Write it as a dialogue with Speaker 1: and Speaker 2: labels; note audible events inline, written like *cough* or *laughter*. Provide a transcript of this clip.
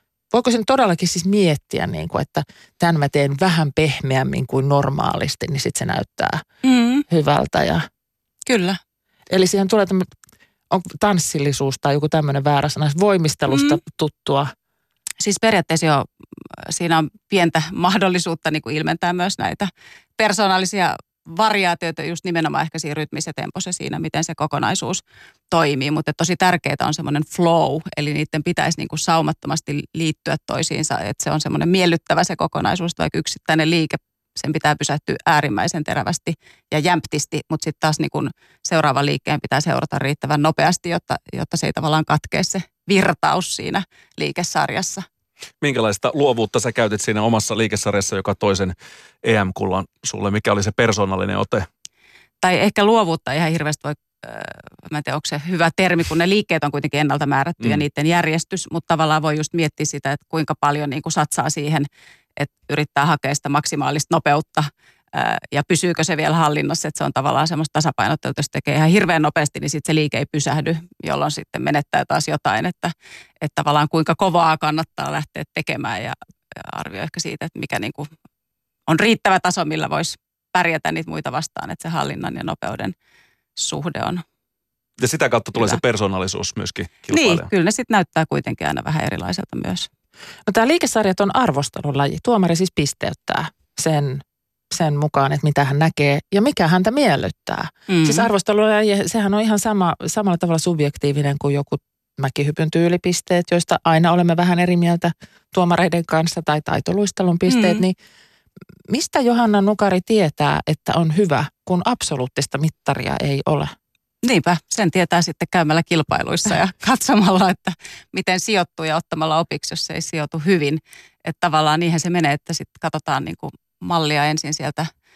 Speaker 1: Voiko sen todellakin siis miettiä, niin kuin, että tämän mä teen vähän pehmeämmin kuin normaalisti, niin sitten se näyttää mm. hyvältä. Ja...
Speaker 2: Kyllä.
Speaker 1: Eli siihen tulee tämmöinen, on tanssillisuus tai joku tämmöinen väärä sana, voimistelusta mm. tuttua.
Speaker 2: Siis periaatteessa jo siinä on pientä mahdollisuutta niin kuin ilmentää myös näitä persoonallisia variaatioita just nimenomaan ehkä siinä rytmissä tempossa siinä, miten se kokonaisuus toimii. Mutta tosi tärkeää on semmoinen flow, eli niiden pitäisi niin kuin saumattomasti liittyä toisiinsa, että se on semmoinen miellyttävä se kokonaisuus, vaikka yksittäinen liike sen pitää pysähtyä äärimmäisen terävästi ja jämptisti, mutta sitten taas niin kun seuraava liikkeen pitää seurata riittävän nopeasti, jotta, jotta se ei tavallaan katkee se virtaus siinä liikesarjassa.
Speaker 3: Minkälaista luovuutta sä käytit siinä omassa liikesarjassa, joka toisen EM-kullan sulle? Mikä oli se persoonallinen ote?
Speaker 2: Tai ehkä luovuutta ihan hirveästi voi mä en tiedä, onko se hyvä termi, kun ne liikkeet on kuitenkin ennalta määrätty mm. ja niiden järjestys, mutta tavallaan voi just miettiä sitä, että kuinka paljon niin kuin satsaa siihen, että yrittää hakea sitä maksimaalista nopeutta ja pysyykö se vielä hallinnassa, että se on tavallaan semmoista tasapainottelua, jos tekee ihan hirveän nopeasti, niin sitten se liike ei pysähdy, jolloin sitten menettää taas jotain, että, että tavallaan kuinka kovaa kannattaa lähteä tekemään ja, ja arvioi ehkä siitä, että mikä niin kuin on riittävä taso, millä voisi pärjätä niitä muita vastaan, että se hallinnan ja nopeuden suhde on
Speaker 3: ja sitä kautta tulee hyvä. se persoonallisuus myöskin
Speaker 2: Niin, kyllä ne sitten näyttää kuitenkin aina vähän erilaiselta myös.
Speaker 1: No tämä liikesarjat on arvostelulaji. Tuomari siis pisteyttää sen sen mukaan, että mitä hän näkee ja mikä häntä miellyttää. Mm-hmm. Siis arvostelulaji, sehän on ihan sama, samalla tavalla subjektiivinen kuin joku mäkihypyn tyylipisteet, joista aina olemme vähän eri mieltä tuomareiden kanssa tai taitoluistelun pisteet, mm. niin mistä Johanna Nukari tietää, että on hyvä, kun absoluuttista mittaria ei ole?
Speaker 2: Niinpä, sen tietää sitten käymällä kilpailuissa ja *laughs* katsomalla, että miten sijoittuu ja ottamalla opiksi, jos se ei sijoitu hyvin. Että tavallaan niinhän se menee, että sitten katsotaan niin kuin mallia ensin sieltä